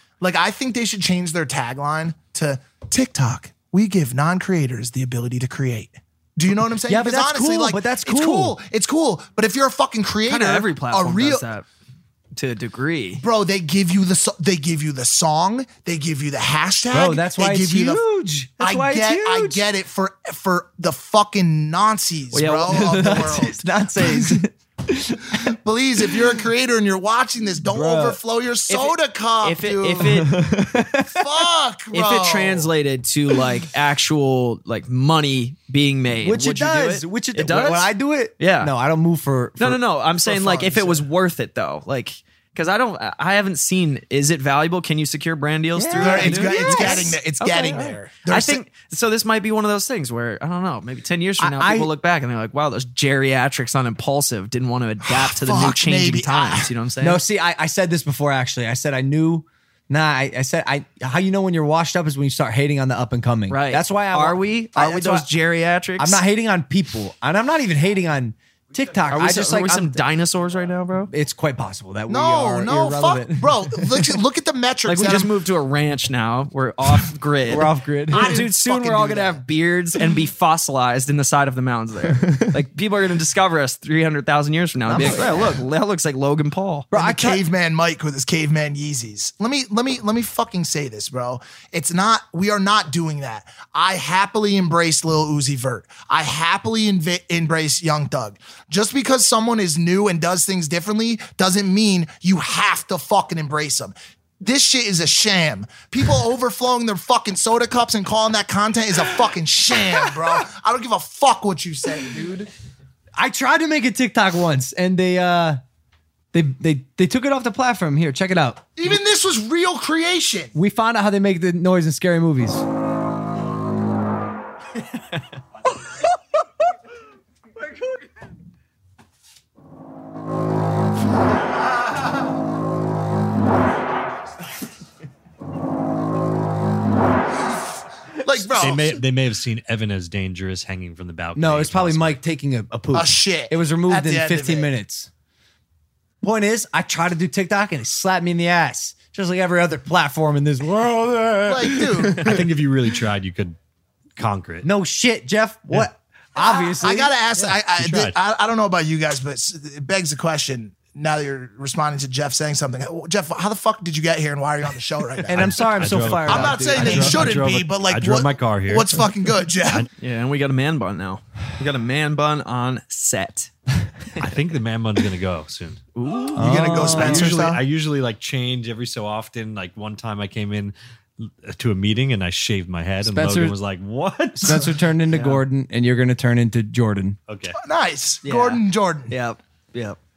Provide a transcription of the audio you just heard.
Like I think they should change their tagline to TikTok. We give non-creators the ability to create. Do you know what I'm saying? Yeah, but Because that's cool, but that's It's cool. cool. It's cool. But if you're a fucking creator, kind of every platform a real does that to a degree. bro, they give you the so- they give you the song, they give you the hashtag. Bro, that's they why give it's you the- huge. That's I why get, it's I huge. get it for for the fucking Nazis, Well, yeah, bro, of the world. It's not saying. Please, if you're a creator and you're watching this, don't Bro. overflow your soda cup, if it dude. if it Fuck, bro. if it translated to like actual like money being made, which it would you do does, it? which it, it does. When I do it, Yeah. no, I don't move for. no, for- no, no. I'm saying like fun, if it was sure. worth it though, like because I don't, I haven't seen. Is it valuable? Can you secure brand deals through? There- that? it's, dude? get- it's Yes. getting there. It's Okay, getting all right. there. I There's- think so. This might be one of those things where I don't know. Maybe ten years from now, I- people look back and they're like, "Wow, those geriatrics on impulsive didn't want to adapt to the new Fuck, changing maybe. Ah, times." You know what I'm saying? No, see, I, I said this before actually. I said I knew Nah, I, I said I. How you know when you're washed up is when you start hating on the up and coming. Right. That's why I Are we? I- Are we that's why- those geriatrics? I'm not hating on people, and I'm not even hating on TikTok. Are we I so- just are like we some dinosaurs right now, bro. It's quite possible that we No, are no, irrelevant. fuck, bro. Look, look at the metrics. Like we that just I'm- moved to a ranch now. We're off grid. We're off grid. I didn't Dude, soon fucking we're all do gonna have beards and be fossilized in the side of the mountains there. like people are gonna discover us three hundred thousand years from now and be like, "Well, look, that looks like Logan Paul. Bro, I caveman Mike with his caveman Yeezys. Let me let me let me fucking say this, bro. It's not we are not doing that. I happily embrace Lil Uzi Vert. I happily inv- embrace Young Thug. Just because someone is new and does things differently doesn't mean you have to fucking embrace them. This shit is a sham. People overflowing their fucking soda cups and calling that content is a fucking sham, bro. I don't give a fuck what you say, dude. I tried to make a TikTok once, and they uh, they they they took it off the platform. Here, check it out. Even this was real creation. We found out how they make the noise in scary movies. Like, bro. They may, they may have seen Evan as dangerous hanging from the balcony. No, it's probably Mike taking a, a poop. Oh, shit. It was removed At the in end of 15 it. minutes. Point is, I tried to do TikTok and it slapped me in the ass, just like every other platform in this world. Like, dude. I think if you really tried, you could conquer it. No shit, Jeff. What? Obviously. I gotta ask. I, I, you tried. I I don't know about you guys, but s- it begs the question. Now that you're responding to Jeff saying something, Oh, Jeff, how the fuck did you get here, and why are you on the show right now? And I'm sorry, I'm I so drove a fired car. up. I'm not dude. saying that you drove- I shouldn't drove be, a- but like, I drove what- my car here. What's fucking good, Jeff? Yeah, and we got a man bun now. We got a man bun on set. I think the man bun's gonna go soon. Ooh. You're You gonna go Spencer I Oh, usually, style? I usually like change every so often. Like one time I came in uh, to a meeting and I shaved my head, and Spencer- Logan was like, "What?" Spencer turned into Gordon, and you're gonna turn into Jordan. Okay, nice, Gordon Jordan. Yep. Yep.